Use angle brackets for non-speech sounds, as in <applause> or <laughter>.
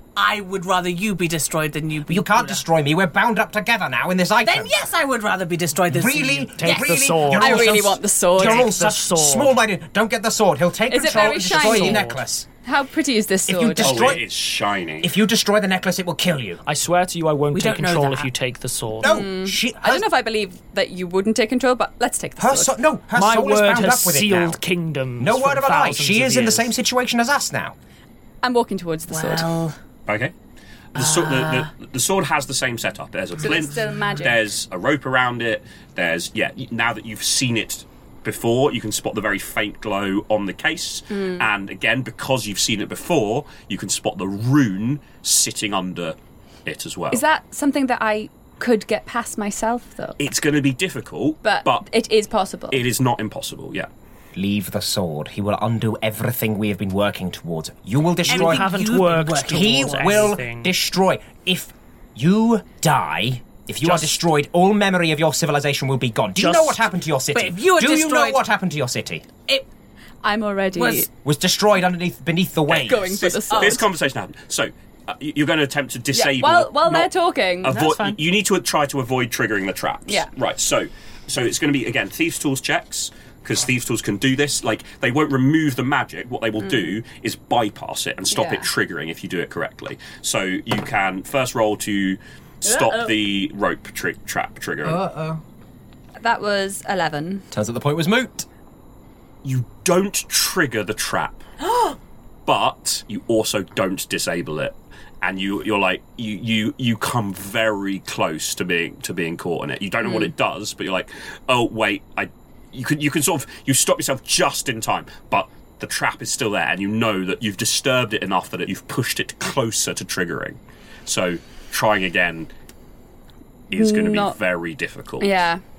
I would rather you be destroyed than you be. You can't destroy me. We're bound up together now in this item. Then yes, I would rather be destroyed than Um, Really? you. Take Yes. the sword. You're all such- You're all such small-minded. Don't get the sword. He'll take Is it control very and destroy shiny? your necklace. How pretty is this sword? If you destroy, is shiny. if you destroy the necklace, it will kill you. I swear to you, I won't We take don't know control that. if you take the sword. No, she. I don't know if I believe that you wouldn't take control, but let's take the Her sword. so- no, her My soul is word bound has up with it now. sealed kingdoms No word from of a lie. thousands She of is in the years. same situation as us now. I'm walking towards the sword. Okay. The, so- the, the, the sword has the same setup. There's a Ah. So plinth. it's still magic. There's a rope around it. There's yeah. y- Now that you've seen it before, you can spot the very faint glow on the case. Mm. And again, because you've seen it before, you can spot the rune sitting under it as well. Is that something that I could get past myself, though? It's going to be difficult, But, but it is possible. it is not impossible. Yeah. Leave the sword. He will undo everything we have been working towards. You will destroy. You haven't Everything you've worked been working He towards will anything. destroy. If you die, if you are Just- destroyed, all memory of your civilization will be gone. Do you Just- know what happened to your city? But if you are Do you know destroyed- what happened to your city? I'm already. Was, was destroyed underneath beneath the <laughs> waves. Going for this, the sword. this conversation happened. So uh, y- you're going to attempt to disable. Yeah, while while not they're talking, Avoid, You need to try to avoid triggering the traps. Yeah. Right. So, so it's going to be again thieves' tools checks because thieves' tools can do this. Like they won't remove the magic. What they will Mm. do is bypass it and stop Yeah. it triggering if you do it correctly. So you can first roll to stop Uh-oh. the rope tri- trap trigger. oh. That was eleven. Turns out the point was moot. You don't trigger <gasps> the trap. but you also don't disable it and you you're like you you you come very close to being to being caught in it you don't know what Mm. it does but you're like oh wait i you can you can sort of you stop yourself just in time but the trap is still there and you know that you've disturbed it enough that it, you've pushed it closer to triggering so trying again is going to be Not- very difficult Yeah.